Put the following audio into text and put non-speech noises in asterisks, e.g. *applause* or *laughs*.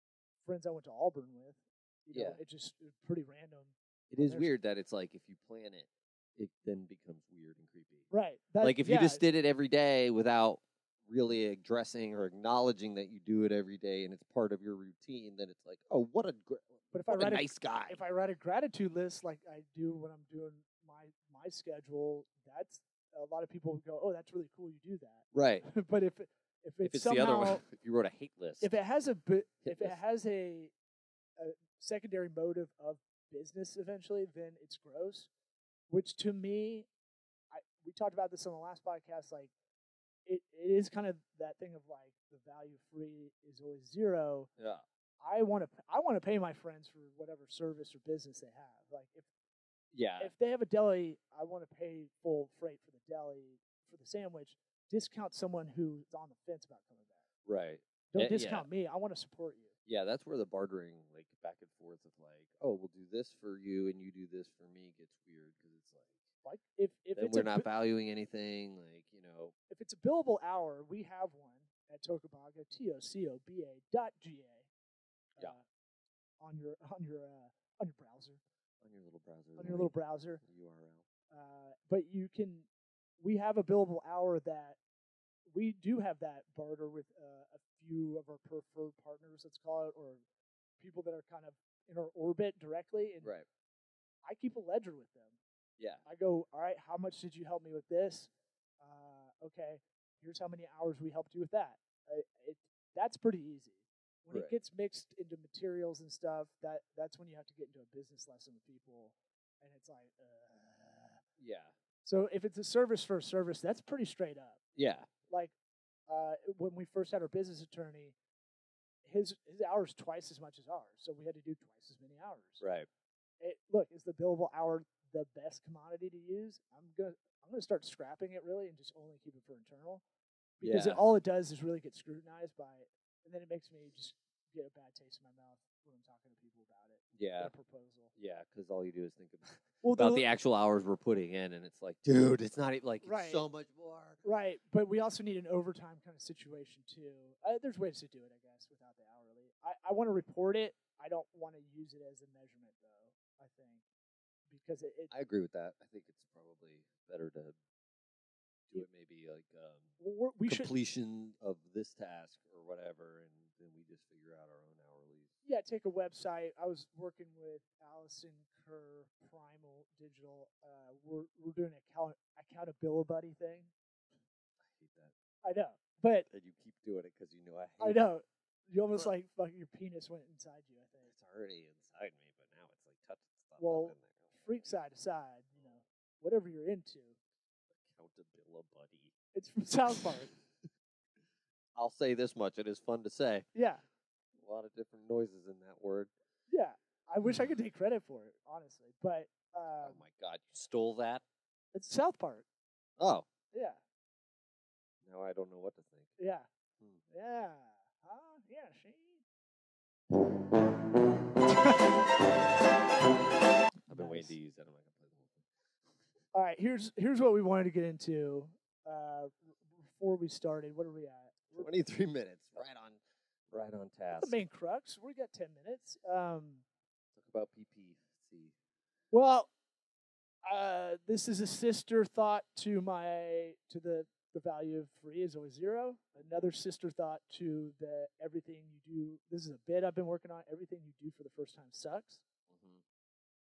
friends I went to Auburn with. You know, Yeah. it just it's pretty random, It Well, is there's- weird that it's like if you plan it, it then becomes weird and creepy. right? That, like if yeah, you just did it every day without really addressing or acknowledging that you do it every day and it's part of your routine, then it's like, oh, what a gr- But if I what a read nice guy. if I write a gratitude list like I do when I'm doing my my schedule, that's a lot of people would go, "Oh, that's really cool. You do that." right. *laughs* but if If If it's it's the other one, *laughs* somehow, if you wrote a hate list, if it has a *laughs* bu- if it Yes. has a, a secondary motive of business eventually, then it's gross. Which to me, I we talked about this on the last podcast. Like, it, it is kind of that thing of like the value free is always zero. yeah, I want to I want to pay my friends for whatever service or business they have. Like if yeah, if they have a deli, I want to pay full freight for the deli for the sandwich. Discount someone who's on the fence about coming back. right. Don't Yeah, yeah. discount me. I want to support you. Yeah, that's where the bartering, like back and forth of like, oh, we'll do this for you and you do this for me, gets weird because it's like Like if if then it's we're a not bi- valuing anything. Like you know, if it's a billable hour, we have one at Tokubaga T O C O B A dot G A. Yeah. Uh, on your on your uh, on your browser on your little browser, on your the right little browser. URL. uh, but you can we have a billable hour that we do have that barter with uh, a few of our preferred partners let's call it or people that are kind of in our orbit directly and Right. i keep a ledger with them Yeah. i go all right how much did you help me with this uh, okay here's how many hours we helped you with that I it, that's pretty easy when Right. it gets mixed into materials and stuff that that's when you have to get into a business lesson with people and it's like uh, Yeah. so if it's a service for a service, that's pretty straight up. Yeah. Like uh, when we first had our business attorney, his his hours twice as much as ours, so we had to do twice as many hours. Right. It, look, is the billable hour the best commodity to use? I'm gonna I'm gonna start scrapping it really and just only keep it for internal because yeah. it, all it does is really get scrutinized by it, and then it makes me just get a bad taste in my mouth when I'm talking to people about it. A yeah. proposal. Yeah, because all you do is think *laughs* about, Well, about the actual hours we're putting in, and it's like, dude, it's not e- like it's Right. so much more. Right, but we also need an overtime kind of situation too. Uh, there's ways to do it, I guess, without the hourly. I, I want to report it. I don't want to use it as a measurement, though. I think because it, it I agree with that. I think it's probably better to do it maybe like um, we're, we should completion of this task or whatever, and then we just figure out our own hourlies. yeah take a website. I was working with Allison Kerr Primal Digital. Uh, we're we're doing an account accountability buddy thing. I hate that. I know, but And you keep doing it because you know I I hate it. know you almost Well- like like your penis went inside you. I think. It's already inside me, but now it's like touching stuff. Well, up in there. Oh, Freak side aside, you know, whatever you're into, accountability buddy. it's from *laughs* South Park. I'll say this much: it is fun to say. Yeah, A lot of different noises in that word. yeah. I wish I could take credit for it, honestly. But um, oh my god, you stole that. it's South Park. Oh, Yeah, now I don't know what to think. yeah, Hmm. yeah. Huh? Yeah, she. I've been waiting to Nice. use that. I'm not gonna play the whole thing. All right, here's here's what we wanted to get into uh, before we started. What are we at? We're at 23 minutes, right on, right on task. the main crux. We got ten minutes. Um, Talk about PPC. well, uh, this is a sister thought to my to the the value of free is always zero. Another sister thought to the everything you do. This is a bit I've been working on. Everything you do for the first time sucks. hmm